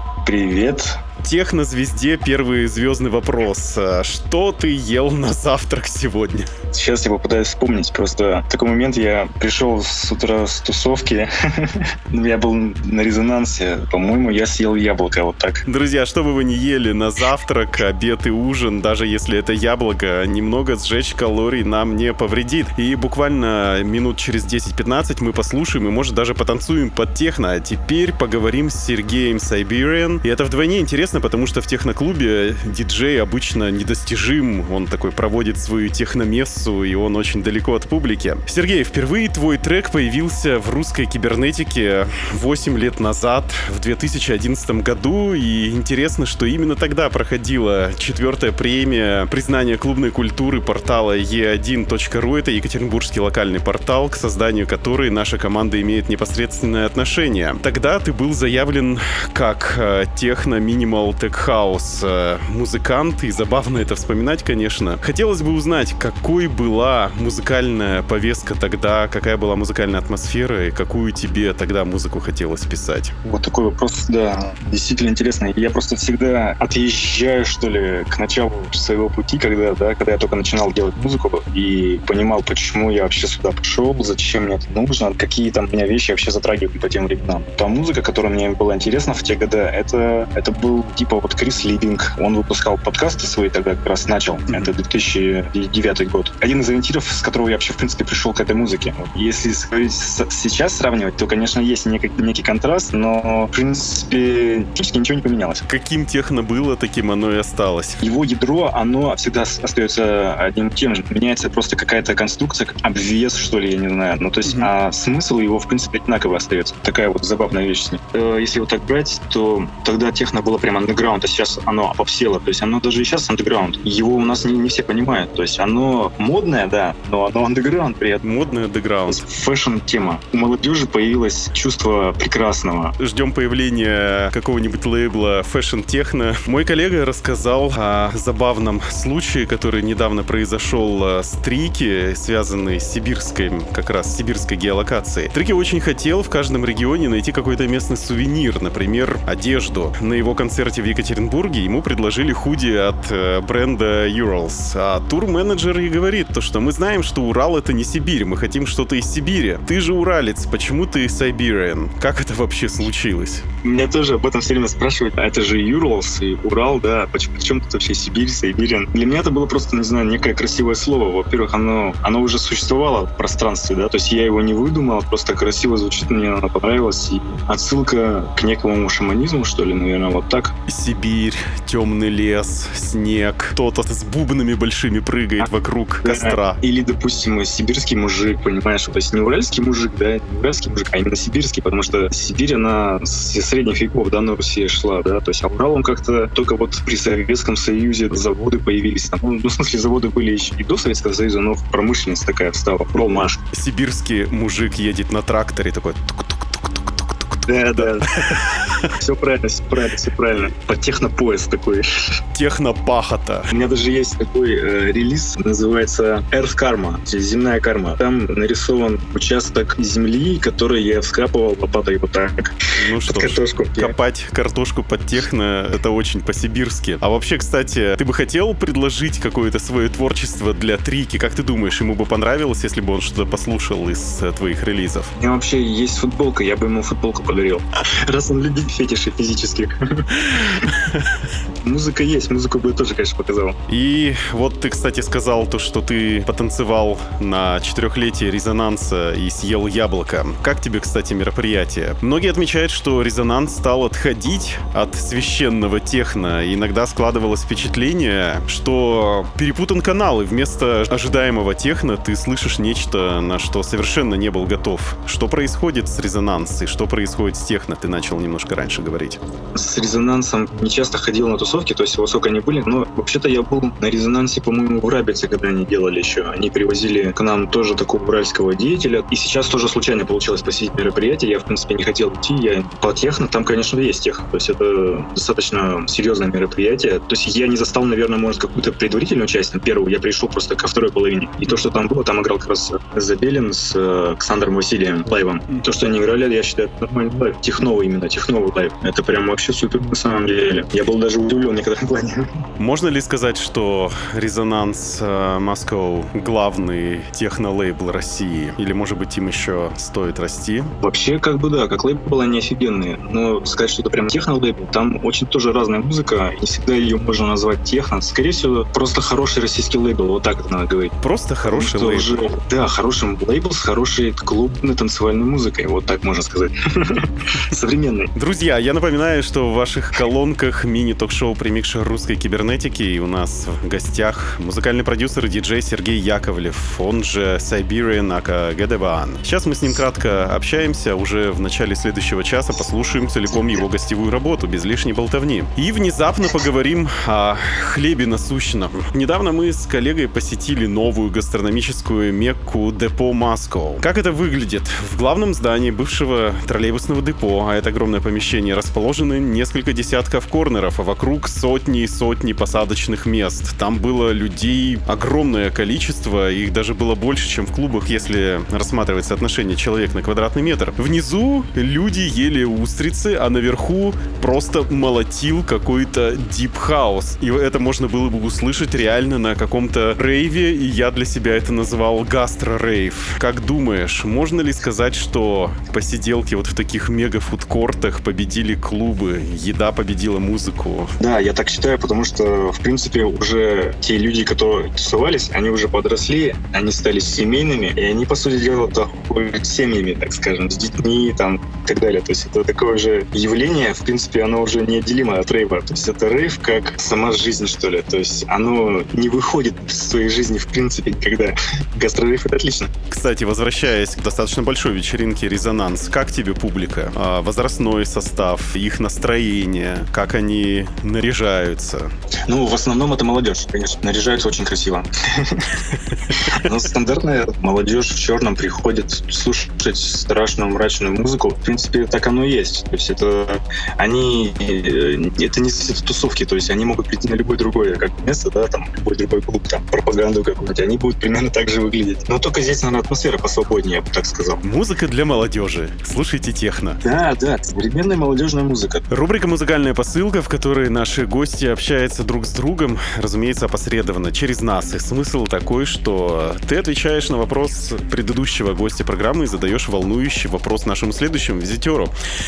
Привет технозвезде первый звездный вопрос. А что ты ел на завтрак сегодня? Сейчас я попытаюсь вспомнить. Просто в такой момент я пришел с утра с тусовки. я был на резонансе. По-моему, я съел яблоко вот так. Друзья, что бы вы ни ели на завтрак, обед и ужин, даже если это яблоко, немного сжечь калорий нам не повредит. И буквально минут через 10-15 мы послушаем и, может, даже потанцуем под техно. А теперь поговорим с Сергеем Siberian. И это вдвойне интересно, интересно, потому что в техноклубе диджей обычно недостижим, он такой проводит свою техномессу, и он очень далеко от публики. Сергей, впервые твой трек появился в русской кибернетике 8 лет назад, в 2011 году, и интересно, что именно тогда проходила четвертая премия признания клубной культуры портала e1.ru. Это Екатеринбургский локальный портал, к созданию которой наша команда имеет непосредственное отношение. Тогда ты был заявлен как э, техно-минимал Animal Tech House э, музыкант, и забавно это вспоминать, конечно. Хотелось бы узнать, какой была музыкальная повестка тогда, какая была музыкальная атмосфера, и какую тебе тогда музыку хотелось писать? Вот такой вопрос, да, действительно интересный. Я просто всегда отъезжаю, что ли, к началу своего пути, когда, да, когда я только начинал делать музыку и понимал, почему я вообще сюда пришел, зачем мне это нужно, какие там меня вещи вообще затрагивают по тем временам. Та музыка, которая мне была интересна в те годы, это, это был типа вот Крис Ливинг, он выпускал подкасты свои тогда как раз начал. Mm-hmm. Это 2009 год. Один из ориентиров, с которого я вообще, в принципе, пришел к этой музыке. Если сейчас сравнивать, то, конечно, есть некий, некий контраст, но, в принципе, практически ничего не поменялось. Каким техно было, таким оно и осталось. Его ядро, оно всегда остается одним тем же. Меняется просто какая-то конструкция, обвес, что ли, я не знаю. Ну, то есть, mm-hmm. а смысл его, в принципе, одинаково остается. Такая вот забавная вещь с ним. Э, если вот так брать, то тогда техно было прям андеграунд, а сейчас оно попсело. То есть оно даже и сейчас андеграунд. Его у нас не, не все понимают. То есть оно модное, да, но оно андеграунд при этом. Модный андеграунд. Фэшн-тема. У молодежи появилось чувство прекрасного. Ждем появления какого-нибудь лейбла Fashion Techno. Мой коллега рассказал о забавном случае, который недавно произошел э, с Трики, связанный с сибирской, как раз сибирской геолокацией. Трики очень хотел в каждом регионе найти какой-то местный сувенир, например, одежду. На его концерте концерте в Екатеринбурге ему предложили худи от э, бренда Urals. А тур-менеджер и говорит, то, что мы знаем, что Урал это не Сибирь, мы хотим что-то из Сибири. Ты же уралец, почему ты Siberian? Как это вообще случилось? Меня тоже об этом все время спрашивают. А это же Urals и Урал, да, почему, почему тут вообще Сибирь, Siberian? Для меня это было просто, не знаю, некое красивое слово. Во-первых, оно, оно уже существовало в пространстве, да, то есть я его не выдумал, просто красиво звучит, мне оно понравилось. И отсылка к некому шаманизму, что ли, наверное, вот так. Сибирь, темный лес, снег, кто-то с бубнами большими прыгает вокруг костра. Или, допустим, сибирский мужик, понимаешь, то есть не уральский мужик, да, не уральский мужик, а именно сибирский, потому что Сибирь, она с средних веков, да, на Руси шла, да, то есть а Урал, он как-то только вот при Советском Союзе заводы появились, там, ну, в смысле, заводы были еще и до Советского Союза, но промышленность такая встала, Уралмаш. Сибирский мужик едет на тракторе такой тук-тук-тук-тук. Да, да. Все правильно, все правильно, все правильно. По технопоезд такой. Технопахота. У меня даже есть такой э, релиз, называется Earth Karma, земная карма. Там нарисован участок земли, который я вскапывал лопатой вот так. Ну что картошку. Ж, копать картошку под техно, это очень по-сибирски. А вообще, кстати, ты бы хотел предложить какое-то свое творчество для Трики? Как ты думаешь, ему бы понравилось, если бы он что-то послушал из э, твоих релизов? У меня вообще есть футболка, я бы ему футболку подарил. Раз он любит фетиши физических. Музыка есть, музыку бы тоже, конечно, показал. И вот ты, кстати, сказал то, что ты потанцевал на четырехлетие резонанса и съел яблоко. Как тебе, кстати, мероприятие? Многие отмечают, что резонанс стал отходить от священного техно. Иногда складывалось впечатление, что перепутан канал, и вместо ожидаемого техно ты слышишь нечто, на что совершенно не был готов. Что происходит с резонансом? Что происходит с техно? Ты начал немножко раньше говорить. С резонансом не часто ходил на тусовки, то есть во сколько они были, но вообще-то я был на резонансе, по-моему, в Рабице, когда они делали еще. Они привозили к нам тоже такого уральского деятеля. И сейчас тоже случайно получилось посетить мероприятие. Я, в принципе, не хотел идти. Я по техно, там, конечно, есть техно. То есть это достаточно серьезное мероприятие. То есть я не застал, наверное, может, какую-то предварительную часть, там, первую. Я пришел просто ко второй половине. И то, что там было, там играл как раз Забелин с э, Александром Василием лайвом. То, что они играли, я считаю, это нормальный лайв. Техновый именно, техновый лайв. Это прям вообще супер на самом деле. Я был даже удивлен в некотором плане. Можно ли сказать, что Резонанс э, Moscow главный техно-лейбл России? Или, может быть, им еще стоит расти? Вообще, как бы да, как лейбл они офигенные. Но сказать, что это прям техно-лейбл, там очень тоже разная музыка. Не всегда ее можно назвать техно. Скорее всего, просто хороший российский лейбл, вот так это надо говорить. Просто хороший лейбл. Уже, да, хороший лейбл с хорошей клубной танцевальной музыкой, вот так можно сказать. Современный. Друзья, я напоминаю, что в ваших колонках мини-ток-шоу «Примикшер русской кибернетики» и у нас в гостях музыкальный продюсер и диджей Сергей Яковлев, он же Siberian Ака Гедеван. Сейчас мы с ним кратко общаемся, уже в начале следующего часа послушаем целиком его гостевую работу, без лишней болтовни. И внезапно поговорим о хлебе насущном. Недавно мы с коллегой посетили новую гастрономическую мекку Депо Москва. Как это выглядит? В главном здании бывшего троллейбусного депо, а это огромное помещение, расположены несколько десятков корнеров, а вокруг сотни и сотни посадочных мест. Там было людей огромное количество, их даже было больше, чем в клубах, если рассматривать соотношение человек на квадратный метр. Внизу люди ели устрицы, а наверху просто молотил какой-то дип хаус. И это можно было бы услышать реально на каком-то рейве, и я для себя это называл гастро-рейв. Как думаешь, можно ли сказать, что посиделки вот в таких мега-фудкортах победили клубы, еда победила музыку? Да, я так считаю, потому что, в принципе, уже те люди, которые тусовались, они уже подросли, они стали семейными, и они, по сути дела, ходят семьями, так скажем, с детьми там и так далее. То есть это такое же явление, в принципе, оно уже неотделимо от рейва. То есть это рейв как сама жизнь, что ли. То есть оно не выходит из своей жизни, в принципе, никогда. Гастрорейв — это отлично. Кстати, возвращаясь к достаточно большой вечеринке «Резонанс», как тебе публика? А, возрастной состав, их настроение, как они наряжаются? Ну, в основном это молодежь, конечно. Наряжаются очень красиво. Но стандартная молодежь в черном приходит слушать страшную мрачную музыку. В принципе, так оно и есть. То есть это они... э, Это не тусовки. То есть они могут прийти на любое другое как место, да, там, любой другой клуб, там, пропаганду какую-нибудь. Они будут примерно так же выглядеть. Но только здесь, наверное, атмосфера посвободнее, я бы так сказал. Музыка для молодежи. Слушайте техно. Да, да, современная молодежная музыка. Рубрика «Музыкальная посылка», в которой наши гости общаются друг с другом, разумеется, опосредованно, через нас. И смысл такой, что ты отвечаешь на вопрос предыдущего гостя программы и задаешь волнующий вопрос нашему следующему визитеру.